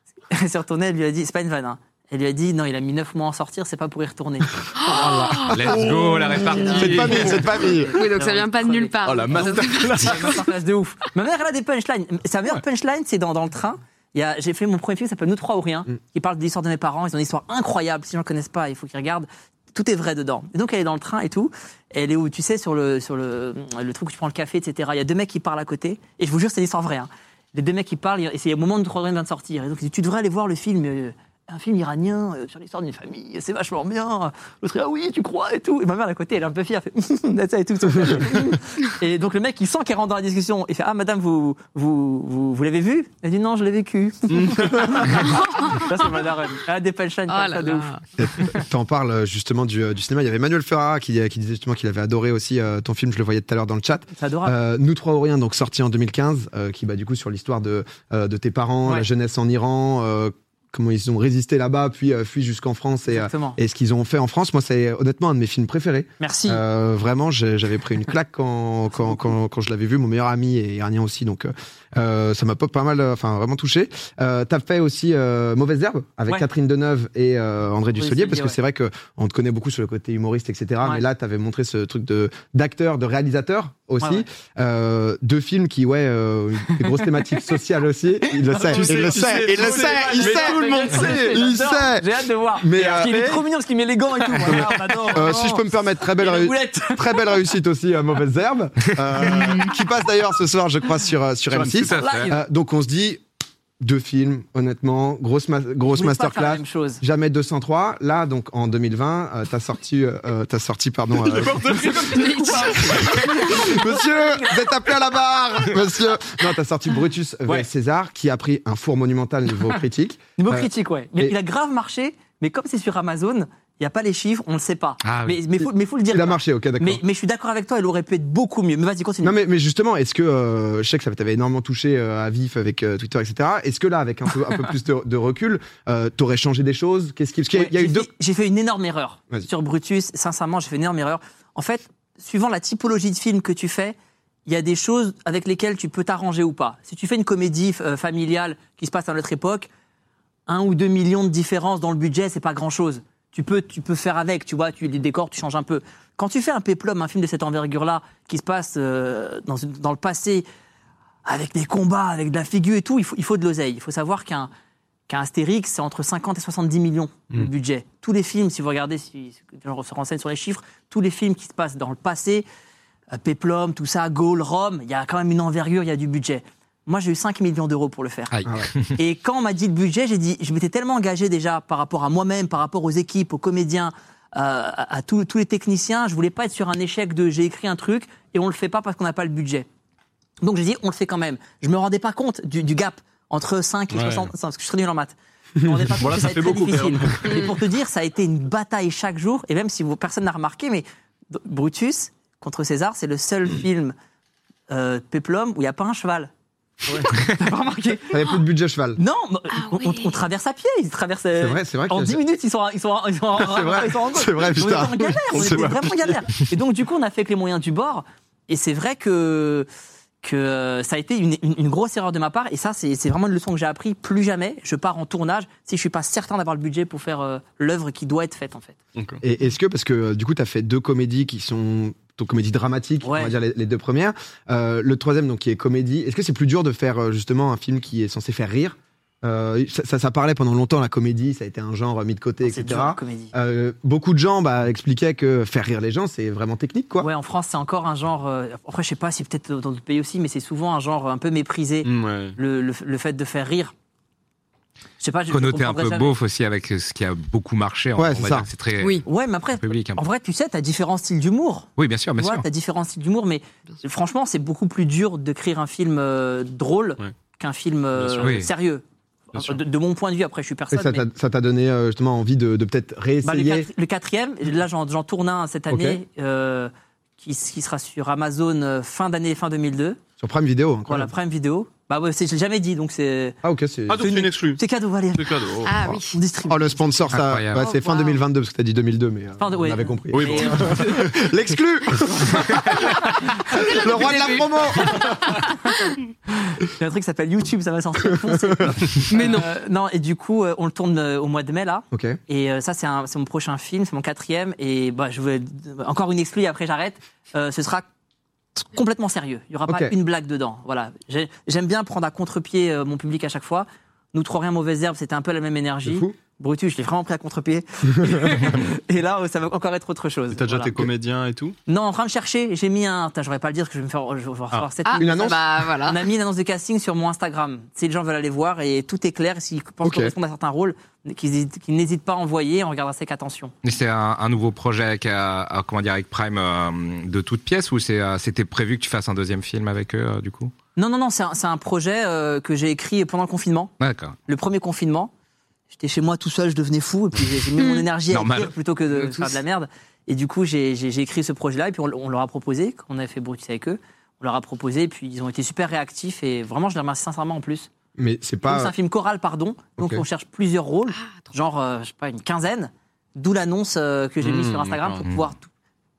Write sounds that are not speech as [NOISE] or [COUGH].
[LAUGHS] Elle s'est retournée, elle lui a dit, c'est pas une vanne. hein. Elle lui a dit, non, il a mis neuf mois à en sortir, c'est pas pour y retourner. Ah, Let's oh, go, la Cette répartie. famille, cette famille. Oh, Oui, donc ça vient pas de nulle part. Oh [LAUGHS] la masterclass Elle m'a fait place de ouf. Ma mère, elle a des punchlines. Sa meilleure punchline, c'est dans, dans le train. Il y a- J'ai fait mon premier film qui s'appelle Nous trois ou rien, Mm. qui parle de l'histoire de mes parents. Ils ont une histoire incroyable. Si je ne connaissent pas, il faut qu'ils regardent. Tout est vrai dedans. Et donc, elle est dans le train et tout. Elle est où, tu sais, sur le, sur le, le truc où tu prends le café, etc. Il y a deux mecs qui parlent à côté. Et je vous jure, c'est une histoire vraie. hein. Les deux mecs qui parlent, et c'est au moment où Nous trois ou rien vient de sortir. Et donc, ils disent, tu devrais aller voir le film. euh, un film iranien euh, sur l'histoire d'une famille, c'est vachement bien. L'autre, ah oui, tu crois et tout. Et ma mère à côté, elle est un peu fière, elle fait, That's it, et tout. [LAUGHS] Et donc le mec, il sent qu'elle rentre dans la discussion. Il fait Ah, madame, vous, vous, vous, vous l'avez vu Elle dit Non, je l'ai [LAUGHS] vécu. ça, c'est ma daronne. Elle a des punchlines Oh comme là ça de ouf. là. [LAUGHS] T'en parles euh, justement du, euh, du cinéma. Il y avait Manuel Ferrara qui, euh, qui disait justement qu'il avait adoré aussi euh, ton film. Je le voyais tout à l'heure dans le chat. C'est adorable. Euh, Nous trois ou rien, donc sorti en 2015, euh, qui bat du coup sur l'histoire de, euh, de tes parents, Ouais. la jeunesse en Iran, euh, comment ils ont résisté là-bas, puis euh, fui jusqu'en France et, euh, Exactement. et ce qu'ils ont fait en France. Moi, c'est honnêtement un de mes films préférés. Merci. Euh, vraiment, j'ai- j'avais pris une claque quand, quand, quand, quand je l'avais vu. Mon meilleur ami est iranien aussi, donc euh, euh, ça m'a pas pas mal, euh, enfin vraiment touché. Euh, T'as fait aussi euh, Mauvaise Herbe avec Ouais. Catherine Deneuve et euh, André Dusselier, Dusselier, parce que ouais. c'est vrai que on te connaît beaucoup sur le côté humoriste, etc. Ouais. Mais là, t'avais montré ce truc de d'acteur, de réalisateur aussi. Ouais, ouais. Euh, deux films qui, ouais, euh, des grosses thématiques sociales aussi. Il le sait, Tu sais, il le tu sait, sais, il le tout le sait, il sait. monde sait. Tout [LAUGHS] le monde sait, il J'adore. sait. J'ai hâte de voir. Mais, Mais, il euh, est trop mignon parce qu'il met élégant et tout. [LAUGHS] Voilà, on adore, Euh, vraiment. si je peux me permettre, très belle Et la réussite. boulette. Très belle réussite aussi à Mauvaise Herbe, euh, qui passe d'ailleurs ce soir, je crois, sur, euh, sur Sur M6. M6, à fait. Live. Euh, donc on se dit, deux films, honnêtement, grosse, ma- Je grosse voulais pas faire la masterclass. même chose. Jamais 203. Là, donc en 2020, euh, t'as sorti, euh, t'as sorti, [LAUGHS] pardon, euh, [LAUGHS] monsieur, vous êtes appelé à la barre, monsieur. Non, t'as sorti Brutus vs Ouais. César, qui a pris un four monumental niveau critique. Niveau Euh, critique, ouais. Mais et- il a grave marché, mais comme c'est sur Amazon, il n'y a pas les chiffres, on ne le sait pas. Ah mais, oui. mais, faut, mais faut le dire. Il a marché, ok, d'accord. Mais, mais je suis d'accord avec toi, il aurait pu être beaucoup mieux. Mais vas-y, continue. Non mais, mais justement, est-ce que euh, je sais que ça t'avait énormément touché euh, à vif avec euh, Twitter, etc. Est-ce que là, avec un peu, un peu plus de, de recul, euh, t'aurais changé des choses Qu'est-ce qui parce qu'il y a- Ouais, il y a eu j'ai deux fait- J'ai fait une énorme erreur Vas-y. sur Brutus. Sincèrement, j'ai fait une énorme erreur. En fait, suivant la typologie de film que tu fais, il y a des choses avec lesquelles tu peux t'arranger ou pas. Si tu fais une comédie euh, familiale qui se passe à notre époque, un ou deux millions de différence dans le budget, c'est pas grand-chose. Tu peux, tu peux faire avec, tu vois, tu les décors, tu changes un peu. Quand tu fais un péplum, un film de cette envergure-là, qui se passe euh, dans, dans le passé, avec des combats, avec de la figure et tout, il faut, il faut de l'oseille. Il faut savoir qu'un qu'un Astérix, c'est entre 50 et 70 millions le Mm. budget. Tous les films, si vous regardez, si si les gens se renseignent sur les chiffres, tous les films qui se passent dans le passé, euh, Péplum, tout ça, Gaulle, Rome, il y a quand même une envergure, il y a du budget. Moi, j'ai eu 5 millions d'euros pour le faire. Aïe. Ah ouais. Et quand on m'a dit le budget, j'ai dit, je m'étais tellement engagé déjà par rapport à moi-même, par rapport aux équipes, aux comédiens, euh, à, à tous- tous les techniciens. Je voulais pas être sur un échec de j'ai écrit un truc et on le fait pas parce qu'on n'a pas le budget. Donc j'ai dit, on le fait quand même. Je me rendais pas compte du, du gap entre 5 et Ouais. 60, parce que je suis très nul en maths. Je me rendais pas compte Voilà, que ça allait fait être très beaucoup, quand difficile. Et pour te dire, ça a été une bataille chaque jour. Et même si vous, personne n'a remarqué, mais Brutus contre César, c'est le seul Mm. film euh, Peplum où il n'y a pas un cheval. [LAUGHS] T'as pas remarqué T'avais plus de ah, budget cheval. non, mais on, oui. on traverse à pied, ils traversent. Ah euh, C'est vrai, c'est vrai. En que- 10 minutes, ils sont, ils sont, ils sont, [LAUGHS] C'est vrai, ils sont en [LAUGHS] gauche. c'est vrai, on était Ah, putain. [LAUGHS] en galère, on On était s'est mal vraiment en galère. Et donc, du coup, on a fait avec les moyens du bord. Et c'est vrai que, que euh, ça a été une, une- une grosse erreur de ma part. Et ça, c'est c'est vraiment une leçon que j'ai appris. Plus jamais, je pars en tournage si je suis pas certain d'avoir le budget pour faire euh, l'œuvre qui doit être faite, en fait. Donc, euh, Et est-ce que, parce que euh, du coup, tu as fait deux comédies qui sont donc, comédies dramatiques, Ouais. on va dire les, les deux premières. Euh, le troisième, donc, qui est comédie. Est-ce que c'est plus dur de faire euh, justement un film qui est censé faire rire Euh, ça, ça, ça parlait pendant longtemps, la comédie, ça a été un genre mis de côté, Ah, C'est etc. dur, la comédie. Euh, beaucoup de gens bah, expliquaient que faire rire les gens, c'est vraiment technique, quoi. Ouais, en France, c'est encore un genre. euh, après, je sais pas si peut-être dans d'autres pays aussi, mais c'est souvent un genre un peu méprisé. mm, [LAUGHS] ouais. le, le- le fait de faire rire. Je sais pas, je, je Connoté un comprendrais peu jamais. beauf aussi avec euh, ce qui a beaucoup marché. on- Ouais, on c'est va ça. dire que C'est très Oui. Ouais, mais après, public. un en peu. vrai, tu sais, t'as différents styles d'humour. Oui, bien sûr, Tu bien vois, sûr. t'as différents styles d'humour, mais franchement, c'est beaucoup plus dur d'écrire un film euh, drôle Ouais. qu'un film euh, Bien sûr. Oui. sérieux. Bien sûr. De, de mon point de vue, après, je suis Et personne. ça mais- t'a- ça t'a donné euh, justement envie de, de peut-être Bah, le, réessayer. quatri- le quatrième, là j'en j'en tourne un cette année, euh, qui, s- qui sera sur Amazon euh, fin d'année, fin 2002, Sur Prime Vidéo, pour la incroyable. prime vidéo. Bah ouais, c'est- je l'ai jamais dit, donc c'est Ah, ok, c'est. Ah, donc c'est une exclue. c'est cadeau, Valérie. C'est cadeau. Ah oui. On distribue. Oh, le sponsor, ça. Incroyable. bah, c'est Oh, fin wow. 2022, parce que t'as dit 2002, mais euh, Fin de- on ouais. avait compris. Oui, bon. Et, euh, [LAUGHS] [LAUGHS] L'exclu Le roi de la promo Il y a un truc qui s'appelle YouTube, ça va sortir au [LAUGHS] fond. Mais non. non, et du coup, euh, on le tourne euh, au mois de mai, là. Ok. Et euh, ça, c'est un- c'est mon prochain film, c'est mon quatrième. Et bah, je veux encore une exclue, après j'arrête. Euh, ce sera complètement sérieux. Il n'y aura pas Ok. une blague dedans. Voilà. J'ai- J'aime bien prendre à contre-pied euh, mon public à chaque fois. Nous trois rien mauvaise herbe, c'était un peu la même C'est énergie. fou. Brutus, je l'ai vraiment pris à contre-pied. et là, euh, ça va encore être autre chose. Et T'as déjà Voilà. tes comédiens et tout Non, en train de chercher, j'ai mis un. Putain, j'aurais pas à le dire parce que je vais me faire. Je vais recevoir Ah. cette Ah, Une annonce Bah voilà. on a mis une annonce de casting sur mon Instagram. Si les gens veulent aller voir et tout est clair, s'ils pensent Ok. qu'on correspond à certains rôles, qu'ils hésitent- qu'ils n'hésitent pas à envoyer, on regardera ça avec attention. Mais C'est un, un nouveau projet avec, euh, euh, comment dire, avec Prime euh, de toute pièce ou c'est, euh, c'était prévu que tu fasses un deuxième film avec eux euh, du coup Non, non, non, c'est un, c'est un projet euh, que j'ai écrit pendant le confinement, D'accord. le premier confinement. J'étais chez moi tout seul, je devenais fou, et puis j'ai j'ai mis [LAUGHS] mon énergie à Normal. écrire plutôt que de Nous faire tous. de la merde. Et du coup, j'ai j'ai- j'ai écrit ce projet-là, et puis on, on leur a proposé, quand on avait fait Brutus avec eux, on leur a proposé, et puis ils ont été super réactifs, et vraiment, je les remercie sincèrement en plus. Mais c'est Comme euh, C'est pas. un film choral, pardon, donc Ok. on cherche plusieurs rôles. Ah, trop- genre, euh, je sais pas, une quinzaine, d'où l'annonce euh, que j'ai Mmh, mise sur Instagram pour d'accord. pouvoir. tout-